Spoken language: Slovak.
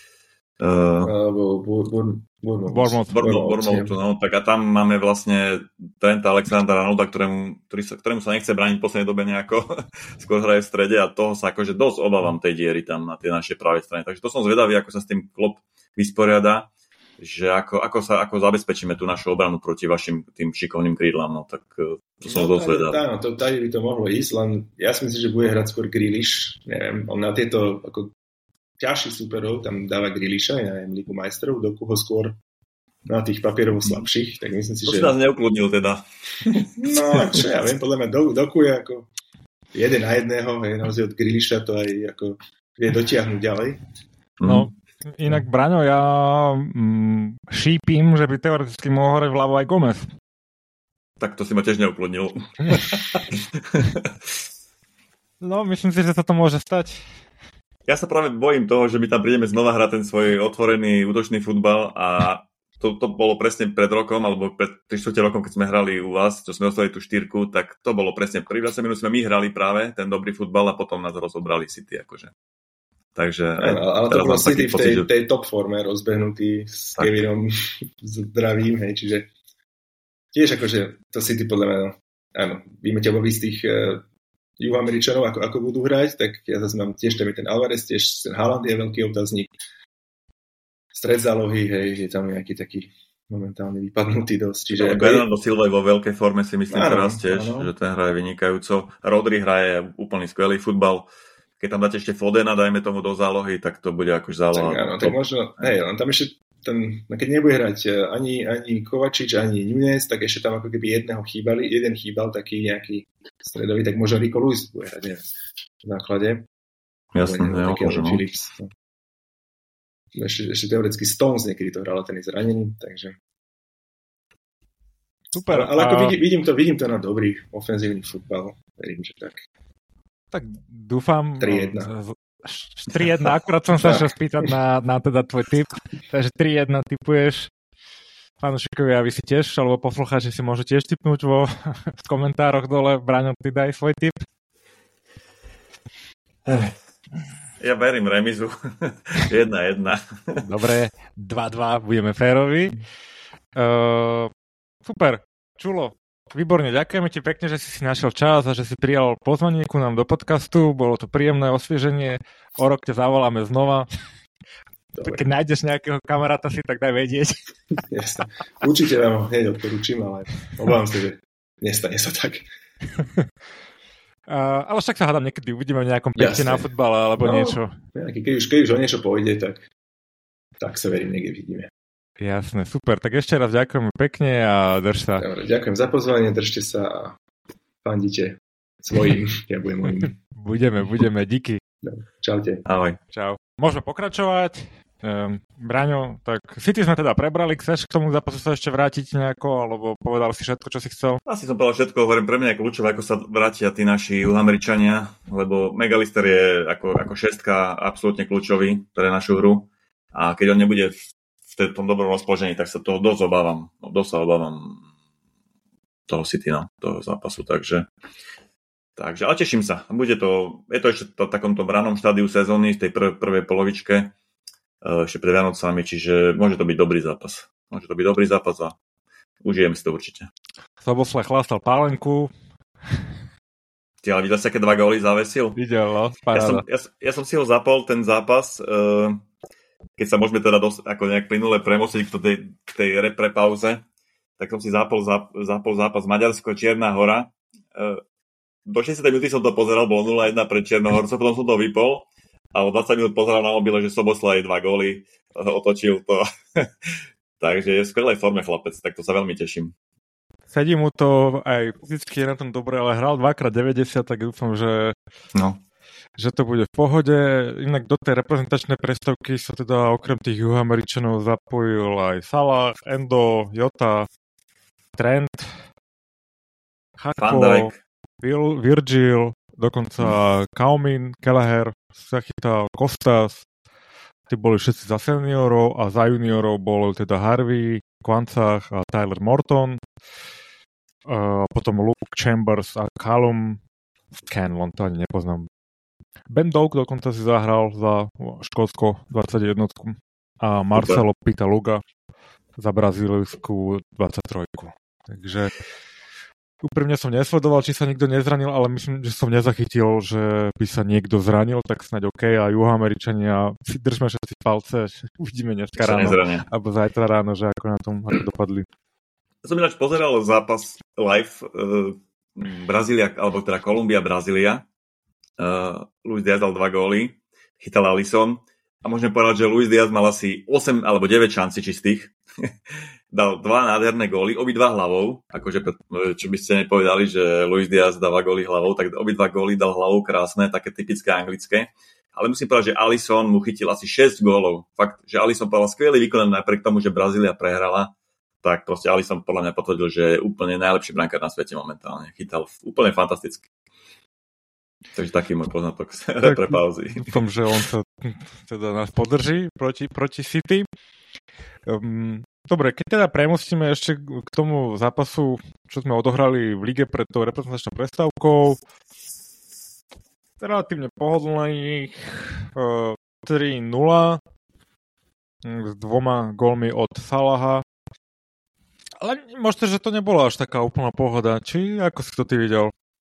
Bournemouth. Bournemouth, no, tak a tam máme vlastne Trenta Alexandra Arnolda, ktorému, ktorý sa, ktorému sa nechce brániť v poslednej dobe nejako, skôr hraje v strede a toho sa akože dosť obávam tej diery tam na tej našej pravej strane. Takže to som zvedavý, ako sa s tým klop vysporiada, že ako, ako, sa, ako zabezpečíme tú našu obranu proti vašim tým šikovným krídlam, no tak e, to som no, dosť. Áno, to, tady by to mohlo ísť, len ja si myslím, že bude hrať skôr Grealish, neviem, on na tieto ako ťažších superov tam dáva Griliša, ja neviem, Ligu majstrov, do koho skôr na tých papierov slabších, tak myslím si, to že... To si nás neukludnil teda. No, čo ja viem, podľa mňa do, doku je ako jeden na jedného, hej, naozaj od Griliša to aj ako vie dotiahnuť ďalej. No, inak Braňo, ja mm, šípim, že by teoreticky mohol hrať vľavo aj Gomez. Tak to si ma tiež neukludnil. no, myslím si, že sa to môže stať. Ja sa práve bojím toho, že my tam prídeme znova hrať ten svoj otvorený útočný futbal a to, to bolo presne pred rokom, alebo pred 3 rokom, keď sme hrali u vás, čo sme dostali tú štyrku, tak to bolo presne prvý 20 minút sme my hrali práve ten dobrý futbal a potom nás rozobrali City. Akože. Takže, ale, ale to bolo City v tej, tej top forme rozbehnutý s tak. Kevinom zdravím, hej, čiže tiež akože to City podľa mňa, áno, víme ťa z tých uh, Juhoameričanov, ako, ako budú hrať, tak ja zase mám tiež tam je ten Alvarez, tiež ten Haaland je veľký otáznik. Stred zálohy, hej, je tam nejaký taký momentálne vypadnutý dosť. Čiže no, Bernardo Silva je vo veľkej forme si myslím áno, teraz tiež, áno. že ten hraje vynikajúco. Rodri hraje úplný skvelý futbal. Keď tam dáte ešte Fodena, dajme tomu do zálohy, tak to bude akož záloha. Tak áno, tak možno, hej, len tam ešte ten, no keď nebude hrať e, ani, ani Kovačič, ani Nunes, tak ešte tam ako keby jedného chýbali, jeden chýbal taký nejaký stredový, tak možno Rico Lewis bude hrať, neviem, v základe. Jasne, ja, môže, no. Philips. Ešte, ešte teoreticky Stones niekedy to hral, ten je zranený, takže... Super. Ale, ale ako a... vidím, vidím, to, vidím to na dobrý ofenzívny futbal. Verím, že tak. Tak dúfam, 3-1. 3-1, akurát som sa šiel spýtať na, na teda tvoj tip. Takže 3-1 typuješ. Fanúšikovia, vy si tiež, alebo poslucháči si môžu tiež typnúť vo v komentároch dole. Braňo, ty daj svoj tip. Ja verím remizu. 1-1. Dobre, 2-2, budeme férovi. Uh, super, čulo, Výborne, ďakujeme ti pekne, že si si našiel čas a že si prijal pozvanie ku nám do podcastu. Bolo to príjemné osvieženie. O rok ťa zavoláme znova. Dobre. Keď nájdeš nejakého kamaráta si, tak daj vedieť. Jasne. Určite vám hneď odporúčim, ale obávam sa, že nestane sa tak. Uh, ale však sa hádam, niekedy uvidíme v nejakom pekte na futbale alebo no, niečo. Keď už, keď už o niečo pôjde, tak, tak sa verím, niekde vidíme. Jasné, super. Tak ešte raz ďakujem pekne a drž sa. Dobre, ďakujem za pozvanie, držte sa a fandite svojim, ja budem mojim. Budeme, budeme, díky. Dobre, čaute. Ahoj. Čau. Môžeme pokračovať. Um, Braňo, tak City sme teda prebrali, chceš k tomu zápasu sa ešte vrátiť nejako, alebo povedal si všetko, čo si chcel? Asi som povedal všetko, hovorím, pre mňa je kľúčové, ako sa vrátia tí naši Američania, lebo Megalister je ako, ako šestka absolútne kľúčový pre našu hru a keď on nebude v v tom dobrom rozpoložení, tak sa toho dosť obávam. No, dosť sa obávam toho City, no, toho zápasu, takže Takže, ale teším sa. Bude to, je to ešte v takomto ranom štádiu sezóny, v tej prv, prvej polovičke, eh, ešte pred Vianocami, čiže môže to byť dobrý zápas. Môže to byť dobrý zápas a užijem si to určite. Sobosle chlastal pálenku. Ty ale videl si, aké dva góly zavesil? Videl, no, ja som, ja, ja som si ho zapol, ten zápas, uh, keď sa môžeme teda dos- ako nejak plynule premostiť k tej, k tej repre pauze, tak som si zapol, zap, zapol zápas Maďarsko Čierna hora. E, do 60 minúty som to pozeral, bolo 0-1 pre Čiernohorcov, potom som to vypol a o 20 minút pozeral na mobile, že Sobosla je dva góly, otočil to. Takže je v skvelej forme chlapec, tak to sa veľmi teším. Sedí mu to aj fyzicky je na tom dobre, ale hral dvakrát 90, tak dúfam, že no že to bude v pohode. Inak do tej reprezentačnej prestavky sa teda okrem tých juhoameričanov zapojil aj Salah, Endo, Jota, Trent, Hakpo, Virgil, dokonca Kaumin, Kelleher sa chytal, Kostas, tí boli všetci za seniorov a za juniorov bol teda Harvey, Kvancach a Tyler Morton. Uh, potom Luke Chambers a Callum Scanlon, to ani nepoznám. Ben Doak dokonca si zahral za Škótsko 21 a Marcelo Pitaluga za brazílsku 23. Takže úprimne som nesledoval, či sa nikto nezranil, ale myslím, že som nezachytil, že by sa niekto zranil, tak snáď OK. A juhoameričania, si držme všetci palce, uvidíme dneska ráno, alebo zajtra ráno, že ako na tom ako dopadli. Ja som ináč pozeral zápas live uh, Brazília, alebo teda Kolumbia, Brazília. Uh, Luis Diaz dal dva góly, chytal Alisson a môžeme povedať, že Luis Diaz mal asi 8 alebo 9 šanci čistých. dal dva nádherné góly, obidva hlavou, akože čo by ste nepovedali, že Luis Diaz dáva góly hlavou, tak obidva góly dal hlavou krásne, také typické anglické. Ale musím povedať, že Alisson mu chytil asi 6 gólov. Fakt, že Alisson povedal skvelý výkon napriek tomu, že Brazília prehrala tak proste som podľa mňa potvrdil, že je úplne najlepší brankár na svete momentálne. Chytal úplne fantasticky. Takže taký môj poznatok tak, pre pauzy. Dúfam, že on sa teda nás podrží proti, proti City. Um, dobre, keď teda premostíme ešte k tomu zápasu, čo sme odohrali v lige pred tou reprezentačnou prestávkou, relatívne pohodlných uh, 3-0 s dvoma gólmi od Salaha ale možno, že to nebolo až taká úplná pohoda. Či ako si to ty videl?